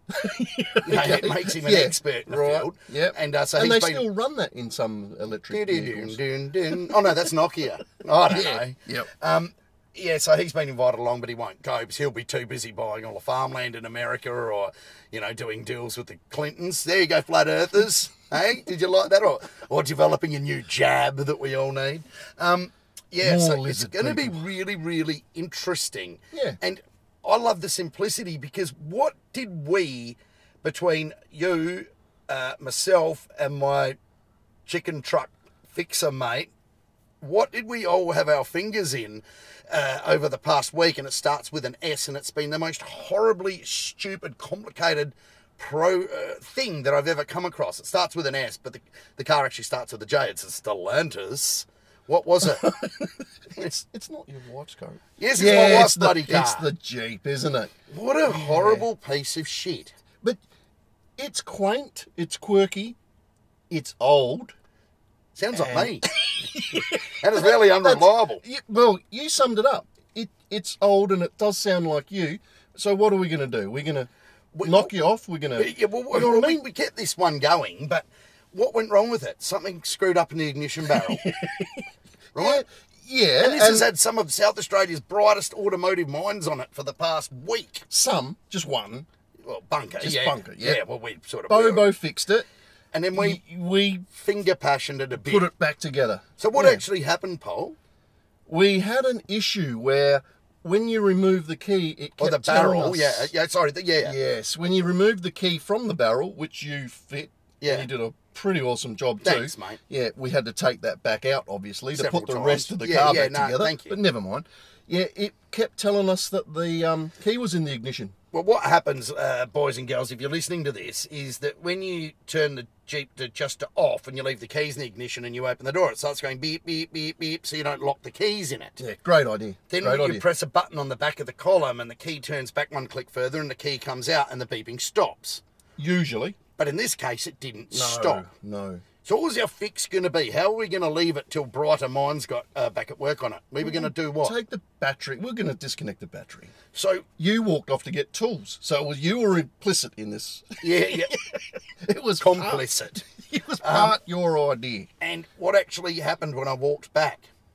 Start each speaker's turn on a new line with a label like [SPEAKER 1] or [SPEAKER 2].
[SPEAKER 1] you know, it makes him an
[SPEAKER 2] Yeah,
[SPEAKER 1] expert in the
[SPEAKER 2] right.
[SPEAKER 1] field.
[SPEAKER 2] Yep.
[SPEAKER 1] And uh, so
[SPEAKER 2] and
[SPEAKER 1] he's
[SPEAKER 2] they
[SPEAKER 1] been.
[SPEAKER 2] still run that in some electric
[SPEAKER 1] Dun,
[SPEAKER 2] vehicles.
[SPEAKER 1] dun, dun. Oh no, that's Nokia. I don't know.
[SPEAKER 2] Yep.
[SPEAKER 1] Um, yeah, so he's been invited along, but he won't go because he'll be too busy buying all the farmland in America or, you know, doing deals with the Clintons. There you go, flat earthers. hey, did you like that? Or, or developing a new jab that we all need. Um, yeah,
[SPEAKER 2] More
[SPEAKER 1] so it's
[SPEAKER 2] lizard
[SPEAKER 1] going to be
[SPEAKER 2] people.
[SPEAKER 1] really, really interesting.
[SPEAKER 2] Yeah.
[SPEAKER 1] And I love the simplicity because what did we, between you, uh, myself, and my chicken truck fixer mate, what did we all have our fingers in uh, over the past week? And it starts with an S, and it's been the most horribly stupid, complicated pro uh, thing that I've ever come across. It starts with an S, but the, the car actually starts with a J. It's a Stellantis. What was it?
[SPEAKER 2] It's, it's not your wife's coat.
[SPEAKER 1] Yes, it's my wife's
[SPEAKER 2] the,
[SPEAKER 1] bloody car.
[SPEAKER 2] It's the Jeep, isn't it?
[SPEAKER 1] what a horrible piece of shit.
[SPEAKER 2] But it's quaint, it's quirky, it's old.
[SPEAKER 1] Sounds like me. and it's really unreliable.
[SPEAKER 2] You, well, you summed it up. It It's old and it does sound like you. So what are we going to do? We're going to knock you off? We're going to...
[SPEAKER 1] Yeah, well, I mean, we get this one going, but what went wrong with it? Something screwed up in the ignition barrel, right?
[SPEAKER 2] Yeah.
[SPEAKER 1] And this has had some of South Australia's brightest automotive minds on it for the past week.
[SPEAKER 2] some, just one.
[SPEAKER 1] Well, bunker,
[SPEAKER 2] Just
[SPEAKER 1] yeah,
[SPEAKER 2] bunker, yeah.
[SPEAKER 1] well, we sort of
[SPEAKER 2] Bobo fixed it.
[SPEAKER 1] and then we
[SPEAKER 2] We, we
[SPEAKER 1] finger passioned it a bit.
[SPEAKER 2] put it back together.
[SPEAKER 1] so what
[SPEAKER 2] Yeah.
[SPEAKER 1] actually happened, Paul?
[SPEAKER 2] We had an issue where when you remove the key, it
[SPEAKER 1] Or
[SPEAKER 2] kept
[SPEAKER 1] Oh, the
[SPEAKER 2] telling
[SPEAKER 1] barrel.
[SPEAKER 2] us-
[SPEAKER 1] Yeah, yeah, sorry. The, yeah, yeah.
[SPEAKER 2] Yes, when you removed the key from the barrel, which you fit, and
[SPEAKER 1] Yeah.
[SPEAKER 2] you did a pretty awesome job
[SPEAKER 1] Thanks,
[SPEAKER 2] too.
[SPEAKER 1] mate.
[SPEAKER 2] Yeah, we had to take that back out, obviously,
[SPEAKER 1] Several
[SPEAKER 2] to put the
[SPEAKER 1] times.
[SPEAKER 2] rest of the
[SPEAKER 1] Yeah,
[SPEAKER 2] car
[SPEAKER 1] yeah,
[SPEAKER 2] back
[SPEAKER 1] no,
[SPEAKER 2] together.
[SPEAKER 1] thank you.
[SPEAKER 2] But never mind. Yeah, it kept telling us that the um, key was in the ignition.
[SPEAKER 1] Well, what happens, uh, boys and girls, if you're listening to this, is that when you turn the Jeep to just to off and you leave the keys in the ignition and you open the door, it starts going beep, beep, beep, beep, so you don't lock the keys in it.
[SPEAKER 2] Yeah, great idea.
[SPEAKER 1] Then
[SPEAKER 2] great
[SPEAKER 1] you
[SPEAKER 2] idea.
[SPEAKER 1] press a button on the back of the column and the key turns back one click further and the key comes out and the beeping stops.
[SPEAKER 2] Usually,
[SPEAKER 1] But in this case, it didn't
[SPEAKER 2] no,
[SPEAKER 1] stop.
[SPEAKER 2] No.
[SPEAKER 1] So what was our fix going to be? How are we going to leave it till brighter minds got uh, back at work on it? We were going to do what?
[SPEAKER 2] Take the battery. We're going to disconnect the battery.
[SPEAKER 1] so
[SPEAKER 2] You walked off to get tools, so it was, you were implicit in this.
[SPEAKER 1] yeah, yeah,
[SPEAKER 2] It was part-
[SPEAKER 1] complicit.
[SPEAKER 2] It was
[SPEAKER 1] Uh-huh.
[SPEAKER 2] part your idea.
[SPEAKER 1] And what actually happened when I walked back?